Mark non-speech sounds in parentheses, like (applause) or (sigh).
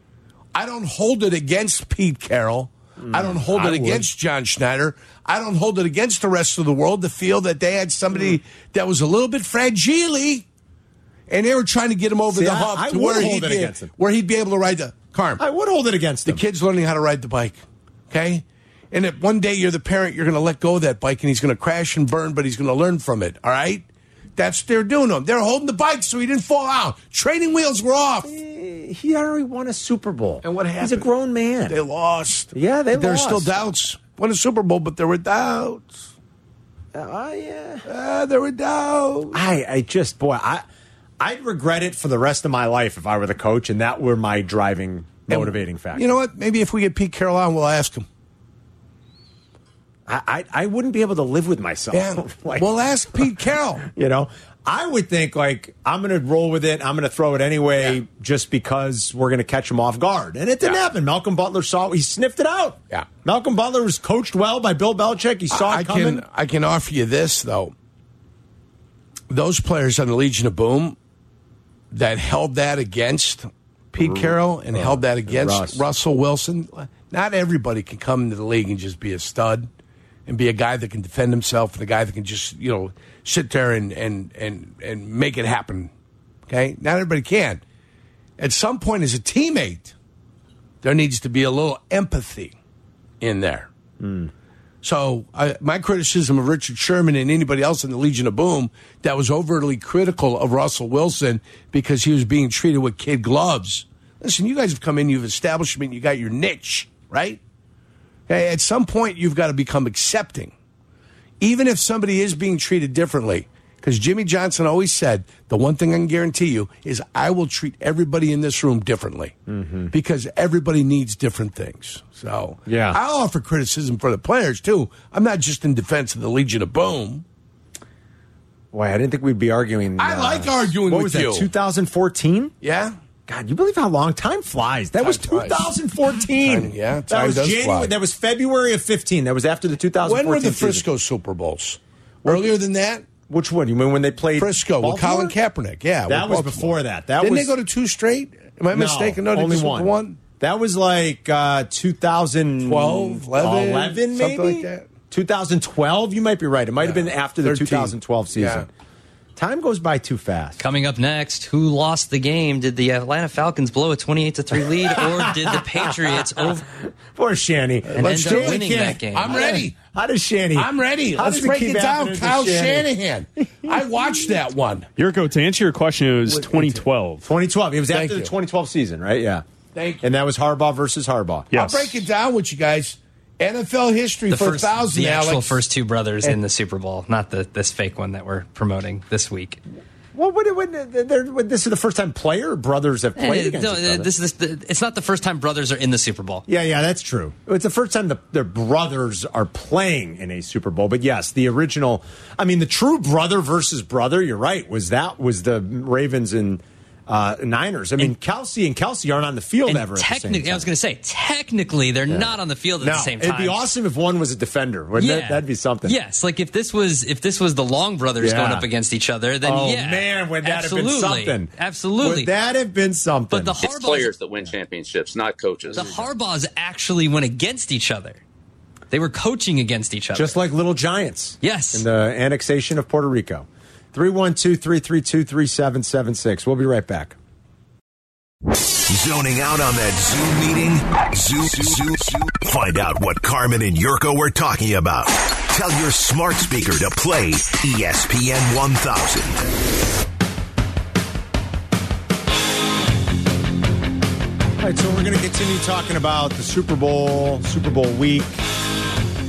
I don't hold it against Pete Carroll. I don't Mm, hold it against John Schneider. I don't hold it against the rest of the world to feel that they had Mm. somebody that was a little bit fragile and they were trying to get him over See, the I- hump I to would where hold he'd, it be, against him. where he'd be able to ride the car. I would hold it against The them. kid's learning how to ride the bike, okay? And if one day you're the parent, you're going to let go of that bike and he's going to crash and burn, but he's going to learn from it, all right? That's what they're doing to him. They're holding the bike so he didn't fall out. Training wheels were off. He already won a Super Bowl. And what He's a happened? grown man. They lost. Yeah, they But There were lost. still doubts. Won a Super Bowl, but there were doubts. oh yeah. Ah, there were doubts. I, I just boy, I I'd regret it for the rest of my life if I were the coach and that were my driving motivating factor. You know what? Maybe if we get Pete Carroll on, we'll ask him. I, I I wouldn't be able to live with myself. Yeah, (laughs) like, we'll ask Pete Carroll. (laughs) you know, I would think like I'm going to roll with it. I'm going to throw it anyway, just because we're going to catch him off guard. And it didn't happen. Malcolm Butler saw he sniffed it out. Yeah. Malcolm Butler was coached well by Bill Belichick. He saw I it coming. can I can offer you this though. Those players on the Legion of Boom that held that against Pete Carroll and held that against uh, Russ. Russell Wilson. Not everybody can come into the league and just be a stud and be a guy that can defend himself and a guy that can just you know sit there and and and and make it happen. Okay, not everybody can. At some point, as a teammate, there needs to be a little empathy in there. Mm, So I, my criticism of Richard Sherman and anybody else in the Legion of Boom that was overtly critical of Russell Wilson because he was being treated with kid gloves. Listen, you guys have come in, you've established me, you got your niche, right? Okay, at some point, you've got to become accepting, even if somebody is being treated differently. Because Jimmy Johnson always said, the one thing I can guarantee you is I will treat everybody in this room differently Mm-hmm. because everybody needs different things. So Yeah. I offer criticism for the players too. I'm not just in defense of the Legion of Boom. Boy, I didn't think we'd be arguing. uh, I like arguing what with was you. That, 2014. Yeah, God, you believe how long time flies? That was flies. 2014. Time- yeah, that time was does January. fly. That was February of 15. That was after the 2014 When were the season. Frisco Super Bowls? Earlier than that, Which one? You mean when they played Frisco with Colin Baltimore? Kaepernick. Yeah, That with was before that. That Didn't was, they go to two straight? Am I No, mistaken? No, they only just went one. to one. That was like uh, 2012, 12, 11, 11, maybe? something like that. 2012, you might be right. It might have Yeah. been after the 13. 2012 season. Yeah. Time goes by too fast. Coming up next, who lost the game? Did the Atlanta Falcons blow a 28 to 3 lead or did the Patriots over (laughs) Poor Shanny. and end do it. up winning Kid. that game? I'm ready. How does Shanny? I'm ready. How Let's does it break keep it down. happening to Kyle Shanahan? Shanahan. I watched that one. Yurko, to answer your question, it was 2012. 2012. It was Thank after you. the 2012 season, right? Yeah. Thank you. And that was Harbaugh versus Harbaugh. Yes. I'll break it down with you guys. NFL history the for first, a thousand. the actual Alex. first two brothers in the Super Bowl, not the this fake one that we're promoting this week. Well, what, what, they're- what- this is the first time player brothers have Eh, played against no, each eh, other. this is it's not the first time brothers are in the Super Bowl. Yeah, yeah, that's true. It's the first time the, their brothers are playing in a Super Bowl. But yes, the original, I mean, the true brother versus brother. You're right. Was that was the Ravens and uh, Niners? I mean, Kelsey and Kelsey aren't on the field And ever. at the same technically, I was time. going to say technically they're not on the field at No, the same time. it'd be awesome if one was a defender. Wouldn't Yeah, that, that'd be something. Yes, like if this was if this was the Long Brothers Yeah. going up against each other, then Oh yeah, man, would that absolutely. have been something? Absolutely, would that have been something? But the It's Harbaugh's- players that win championships, not coaches. the Harbaughs actually went against each other. They were coaching against each other. Just like Little Giants. Yes. In the annexation of Puerto Rico. 312 332 3776. We'll be right back. Zoning out on that Zoom meeting? Zoom, Zoom, Zoom. Find out what Carmen and Yurko were talking about. Tell your smart speaker to play E ESPN 1000. All right, so we're going to continue talking about the Super Bowl, Super Bowl week.